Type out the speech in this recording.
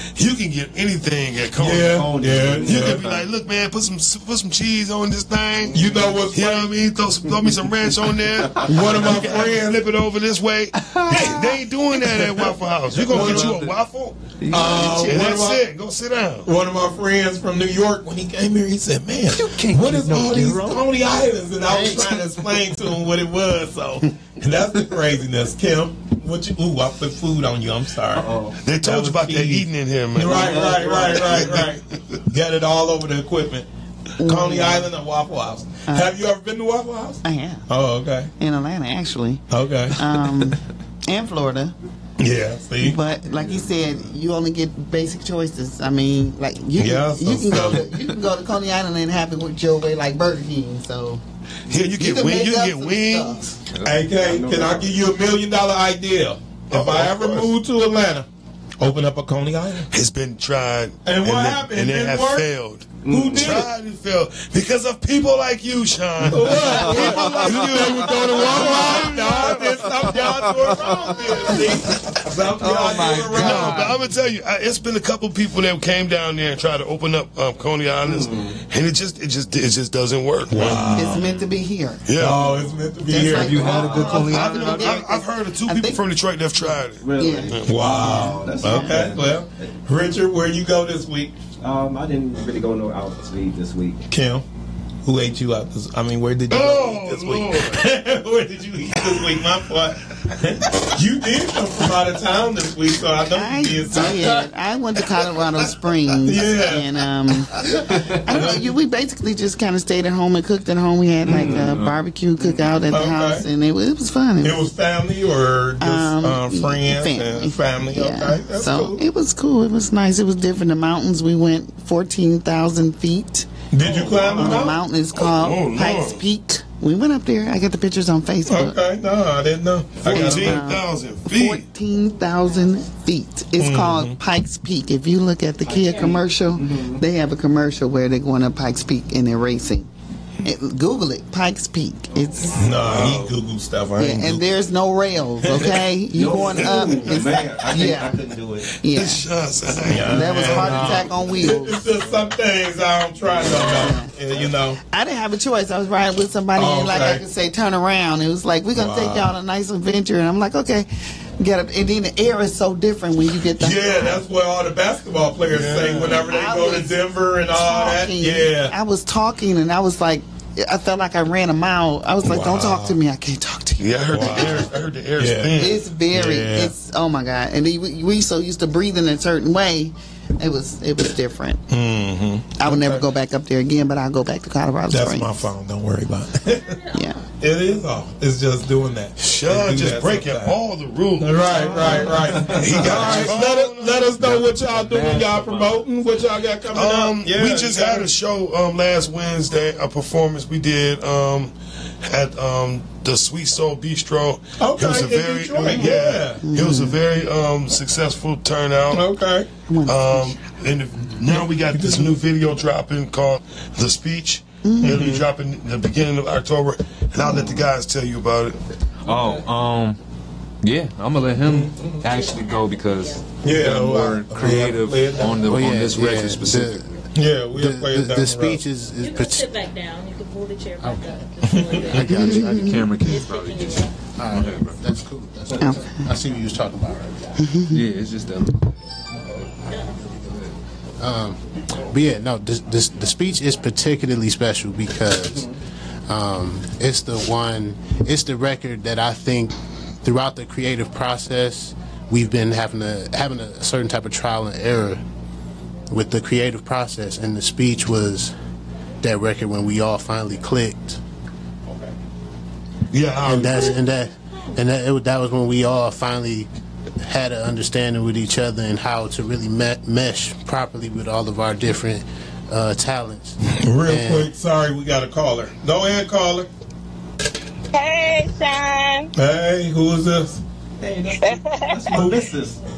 You can get anything at Coney. Mm-hmm. Yeah, yeah, You yeah. can be like, look, man, put some put some cheese on this thing. You know what's You know what I mean? Throw, some, throw me some ranch on there. One of my Friend, friends, flip it over this way. Hey, they ain't doing that at Waffle House. You gonna get you a waffle? uh, and one of that's my, it. Go sit down. One of my friends from New York, when he came here, he said, "Man, what is all these Coney Islands?" And I was trying to explain to him what it was. So and that's the craziness, Kim. What you? Ooh, I put food on you. I'm sorry. They told you about that eating in here, man. Right, right, right, right, right. Got it all over the equipment. Coney Island and Waffle House. Have you ever been to Waffle House? Uh-huh. I have Oh, okay, in Atlanta actually, okay. um, and Florida. yeah, see. But like you said, you only get basic choices. I mean, like you can, Yeah, so you can go to you can go to Coney Island and have it with your way like Burger King. So Here you you get can wings. make You up get some wings. stuff. Hey, Kay, can I give you a million dollar idea? If I ever move to Atlanta, Open up a Coney Island. It's been tried And they- what happened? and they Didn't have work? failed. Who did it? tried and failed because of people like you, Sean. What? People like you that would go to Walmart. Nah, there's some y'all doing wrong there. See? Some y'all doing wrong. Oh No, but I'm gonna tell you, I, it's been a couple people that came down there and tried to open up um, Coney Islands, Mm-hmm. and it just, it just, it just doesn't work. man. Uh, It's meant to be here. Yeah. Oh, it's meant to be That's here. like- You- had a good Coney I've, Island known- I've, I've heard of two I people think- from Detroit that have tried it. Really? Yeah. Wow. That's Okay, something. well, Richard, where you go this week? Um, I didn't really go no out to eat this week. Kim, who ate you out this? I mean, where did you Oh, eat this week? where did you eat this week? My fault. you did come from out of town this week, so I know I you did something. did. I went to Colorado Springs, Yeah. and um, I don't know. You, we basically just kind of stayed at home and cooked at home. We had like a Mm-hmm. barbecue cookout at the Okay. house, and it, was- it was fun. It was family or just um, uh, friends and family. Okay, that's so cool. it was cool. It was nice. It was different. The mountains we went fourteen thousand feet. Did you climb The the mountain? mountain is called oh, Lord. Pikes Peak. We went up there. I got the pictures on Facebook. Okay, no, I didn't know. I got Fourteen it. thousand feet. Fourteen thousand feet. It's Mm-hmm. called Pikes Peak. If you look at the Kia commercial, Mm-hmm. they have a commercial where they're going to Pikes Peak and they're racing. It- Google it, Pikes Peak. It's No, he Google stuff. I yeah, ain't and Google. there's no rails. Okay, you going up? It's, Man, I, couldn't, Yeah. I couldn't do it. yeah, Sean uh, said, "Hey, that was heart Yeah. attack on wheels. It's just some things I don't try no more. You know. I didn't have a choice. I was riding with somebody, Oh, and like okay. I could say, turn around. It was like we're gonna take y'all on a nice adventure, and I'm like, okay. Get up, and then the air is so different when you get the Yeah, that's what all the basketball players say whenever they I go to was Denver and all that. talking. Yeah. I was talking and I was like, I felt like I ran a mile. I was like, don't Wow. talk to me. I can't talk to you. Yeah, I heard the air. I heard the air Yeah. spin. It's very, Yeah. it's, oh my God. And we, we so used to breathing a certain way. It was, it was different. Mm-hmm. I would never go back up there again, but I'll go back to Colorado That's Springs. my phone. Don't worry about it. Yeah. it is off. It's just doing that. They Sean do just that breaking sometimes. all the rules. Right, right, right. He got all right, his phone let, us- let us know what y'all doing. Y'all promoting what y'all got coming Um, up. Yeah, we just you got had a it. show um, last Wednesday, a performance we did um, at um, the Sweet Soul Bistro. Okay, it was a in very Detroit, yeah, it was a very um, successful turnout. Okay. Um, and if- now we got this new video dropping called The Speech. It'll Mm-hmm. be dropping the beginning of October, and I'll let the guys tell you about it. Oh, um, yeah, I'm gonna let him actually go because Yeah, yeah, well, I- I more mean, I creative played that. on the Oh, on yeah, this yeah, record the- specifically. Yeah, we'll The, play the, it down the road. speech is, is partic- back down. You can pull the chair back I up. got you. I The camera can probably just Just got you. Ah, That's cool. That's cool. I see what you was talking about. Right there. yeah, it's just that. Um, But yeah, no, this, this, the speech is particularly special because um, it's the one, it's the record that I think throughout the creative process we've been having a having a certain type of trial and error with the creative process, and the speech was that record when we all finally clicked, Yeah, I and that's and that and that it, was- that was when we all finally had an understanding with each other and how to really me- mesh properly with all of our different uh, talents. Real Yeah. quick, sorry, we got a caller. Go ahead, caller. Hey, Sean. Hey, who is this? Hey, that's, that's my missus.